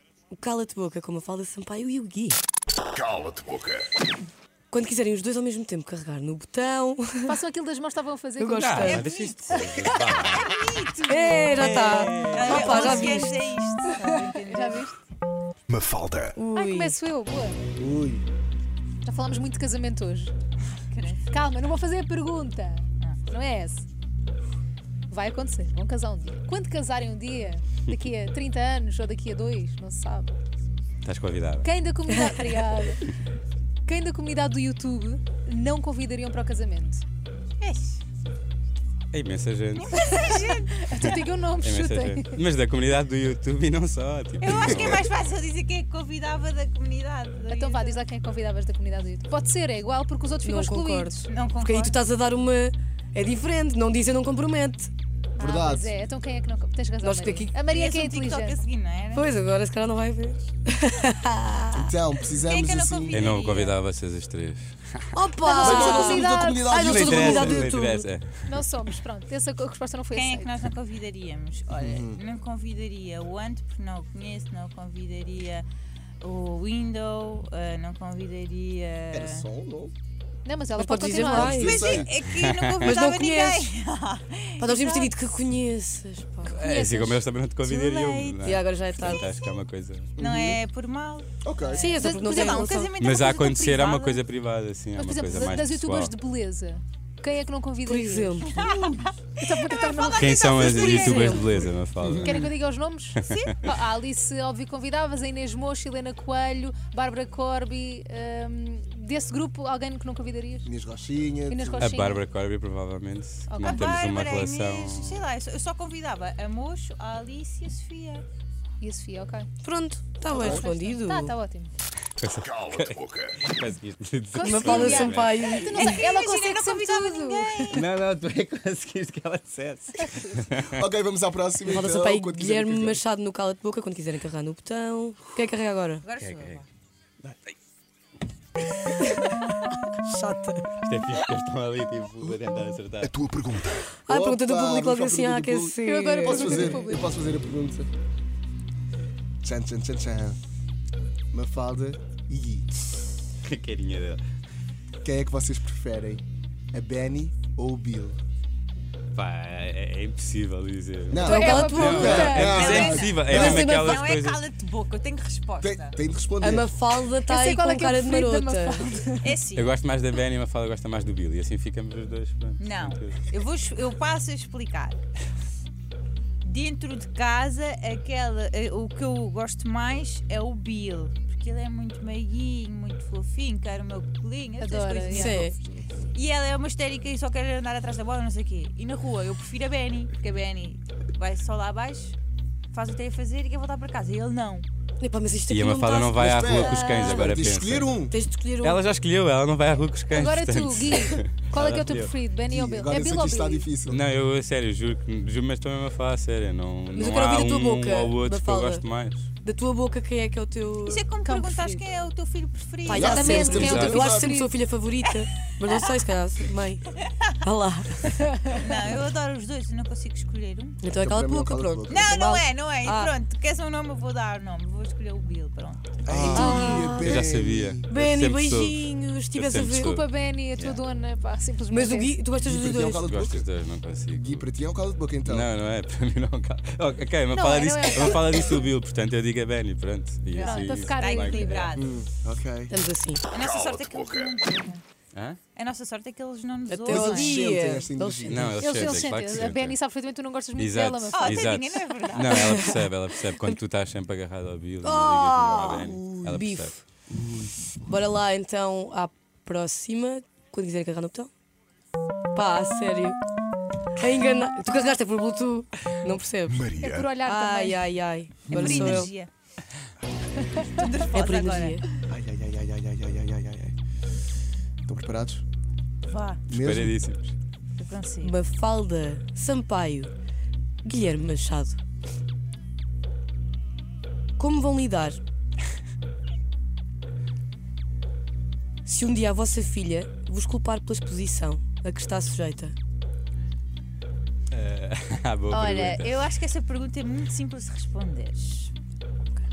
o Cala-te Boca com a Falda Sampaio e o Gui. Cala-te boca. Quando quiserem os dois ao mesmo tempo carregar no botão. Façam aquilo das mãos que estavam a fazer. Eu com- gosto. Ah, É Ah, mas isto. Vá. É, já está. Opa, já Onze vi. anos é isto. Já viste? Mafalda. Ai, Ui. começo eu. Boa. Ui. Já falámos muito de casamento hoje. Calma, não vou fazer a pergunta. Não é essa. Vai acontecer, vão casar um dia. Quando casarem um dia, daqui a 30 anos ou daqui a dois, não se sabe. Estás convidada. Quem da comunidade. Obrigada. Quem da comunidade do YouTube não convidariam para o casamento? É imensa gente. Até digam nomes, É imensa chutem. gente. Mas da comunidade do YouTube e não só. Tipo, Eu acho que é mais fácil dizer quem é que convidava da comunidade. do Então vá, YouTube. diz lá quem convidavas da comunidade do YouTube. Pode ser, é igual, porque os outros ficam Não concordo. excluídos. Não concordo. Porque aí tu estás a dar uma. É diferente, não diz e não compromete. Verdade. Ah, pois é, então quem é que não. Tens razão. Nós Maria. que aqui- A Maria é Tinhas que é um TikTok a inteligente. seguir, não era? Pois agora esse cara não vai ver. Então, Quem é precisamos que eu não assim. eu não convidaria? convidava vocês as três. Mas Opa! Ah, não somos da comunidade. Ai, não sou da interessa, comunidade do não YouTube. interessa. É, Não somos, pronto. Essa co- resposta não foi Quem é aceita. que nós não convidaríamos? Olha, Uhum. não convidaria o Ant, porque não o conheço, não convidaria o Window, ah, não convidaria. Era só um novo. Não, mas ela Mas pode podes dizer continuar. mais. Mas é, é que eu não Mas não convidava conheces. ninguém. Pá, nós devíamos ter dito que conheças. Pá. É, assim como eles também não te convidariam. late. não é? E agora já é tarde. Portanto, acho que é uma coisa. Não é Uhum. por mal. Ok. Sim, é só porque Mas, por não tem exemplo, um relação. Mas casamento é a uma coisa tão acontecer é uma privada. coisa privada, assim. É Mas, uma por exemplo, coisa da- mais das youtubers de pessoal. beleza, quem é que não Por convidaria? exemplo. Então, porque estava no- Quem são as é fazer youtubers isso. de beleza, Mafalda? Querem que eu diga os nomes? Sim. A Alice, óbvio, convidavas, a Inês Mocho, Helena Coelho, Bárbara Corby. hum, desse grupo, alguém que não convidarias? Minhas rochinhas. Inês A Coxinha. Bárbara Corby, provavelmente. que Ok. Não A temos uma Bárbara, é a relação. Inês, sei lá, eu só- eu só convidava a Mocho, a Alice e a Sofia. E a Sofia, ok. Pronto, está bem respondido. Tá, tá ótimo. Cala-te boca. Conseguiste dizer Uma Consegui, Paula Ana. Sampaio. Tu não sei- ela Imagina, eu consegue não sempre convidava tudo. ninguém. Não, não, tu é que conseguiste que ela dissesse. Ok, vamos à próxima. Roda então, Sampaio e quando quiserem Guilherme carregar. Machado no cala de boca quando quiserem carregar no botão. Quem é que é? carrega agora? Agora sou eu, ok. vá. Chata. Isto é fixe que eles estão ali, tipo, a tentar acertar. A tua pergunta. Ah, a pergunta do Opa, público logo vamos assim para a a pergunta do público. aquecer. Eu adoro a Posso É. pergunta do fazer? público. Eu posso fazer a pergunta. Tchan, tchan, tchan, tchan. Mafalda e Gui. A carinha dela. Quem é que vocês preferem? A Benny ou o Bill? Pá, é, é impossível dizer. Não, Então É cala uma a Não, pergunta. boca. é, mas é Não, impossível. não, É mesmo não, não, aquelas Não é coisas. cala-te boca, eu tenho resposta. tem, Tá. tem de responder. A Mafalda Eu está sei Tá aí qual com um é que é o cara de preferido da marota. Mafalda. É assim. Eu gosto mais da Benny e a Mafalda gosta mais do Billy. Assim ficamos os dois. Pronto, Não, tranquilos. eu, vou, es- eu passo a explicar. Dentro de casa, aquela, eh, o que eu gosto mais é o Bill, porque ele é muito meiguinho, muito fofinho, quer o meu colinho, essas Adoro, coisinhas. Sim. E ela é uma histérica e só quer andar atrás da bola, não sei o quê. E na rua, eu prefiro a Benny, porque a Benny vai só lá abaixo, faz o que tem a fazer e quer voltar para casa. E ele não. Epá, mas isto aqui E a não Mafalda tá- não vai à Mas rua espera, com os cães, agora Tens de pensa. escolher um. Tens de escolher um. Ela já escolheu, ela não vai à rua com os cães. Agora tu, portanto. Gui, qual é que é o teu Agora eu. preferido, Benny ou Bill? Agora É isso Bill aqui ou está Bill? difícil. Não, eu a sério, juro que juro, mas estou mesmo a falar a sério. Não, Mas eu não quero há ouvir a tua um boca, ou outro que eu Mafalda. gosto mais. Da tua boca, quem é que é o teu. Isso é como Cão perguntares preferido. quem é o teu filho preferido. Pá, Já exatamente, sei, quem é o teu... exato. Eu acho que sempre sou a filha favorita. Mas não sei, se calhar, sou mãe. Vá lá. Não, eu adoro os dois, eu não consigo escolher um. Então é Então, cala a para mim é o boca, cala-te pronto. boca. Não, não mal. é, não é. E Ah. Pronto, queres um nome, eu vou dar o nome. Vou escolher o Bill, pronto. Ah, Eu já sabia. Benny, Sempre soube. beijinhos, estivesse a sempre ver. soube. Desculpa, Benny, a tua dona, pá, simplesmente. Mas o Gui, tu gostas E dos para ti é um dois. cala de Gosto boca? dos dois, não consigo. Gui, para ti é um cala de boca então. Não, não é, para mim não cabe. Ok, ok, uma Não fala é, não disso, é. uma fala disso o Bill, portanto eu digo a Benny, pronto. E Pronto, assim- para ficar Está bem Tá equilibrado. Hum, Ok. Estamos assim. A nossa sorte é que Cala-te eles não nos ouvem. Hã? A nossa sorte é que eles não nos Até ouvem. ao Eles dia. sentem esta Eles energia. Não, eles Eles, eles sentem, claro sentem. que A sentem. Benny sabe perfeitamente que tu não gostas muito Exato, dela, Ah, mas. Oh, exato. tadinha, não é verdade. Não, ela percebe, ela percebe. Quando tu estás sempre agarrado ao Bill, Oh, não ligas nenhuma à Benny. Ela percebe. Bife. Bora lá então à próxima. Quando quiserem carregar no botão. Pá, a sério. A enganar. Tu carregaste é por Bluetooth. Não percebes? É por Maria. olhar Ai, também. ai, ai. Por Agora sou eu. energia. É por Nervosa agora. energia. Ai, ai, ai, ai, ai, ai, ai, ai, ai, ai, ai. Estão preparados? Vá, Mesmo? Paradíssimos. eu consigo. Mafalda Sampaio. Guilherme Machado. Como vão lidar? Se um dia a vossa filha vos culpar pela exposição a que está sujeita. Eh, Ah, boa Olha, pergunta. eu acho que essa pergunta é muito simples de responder.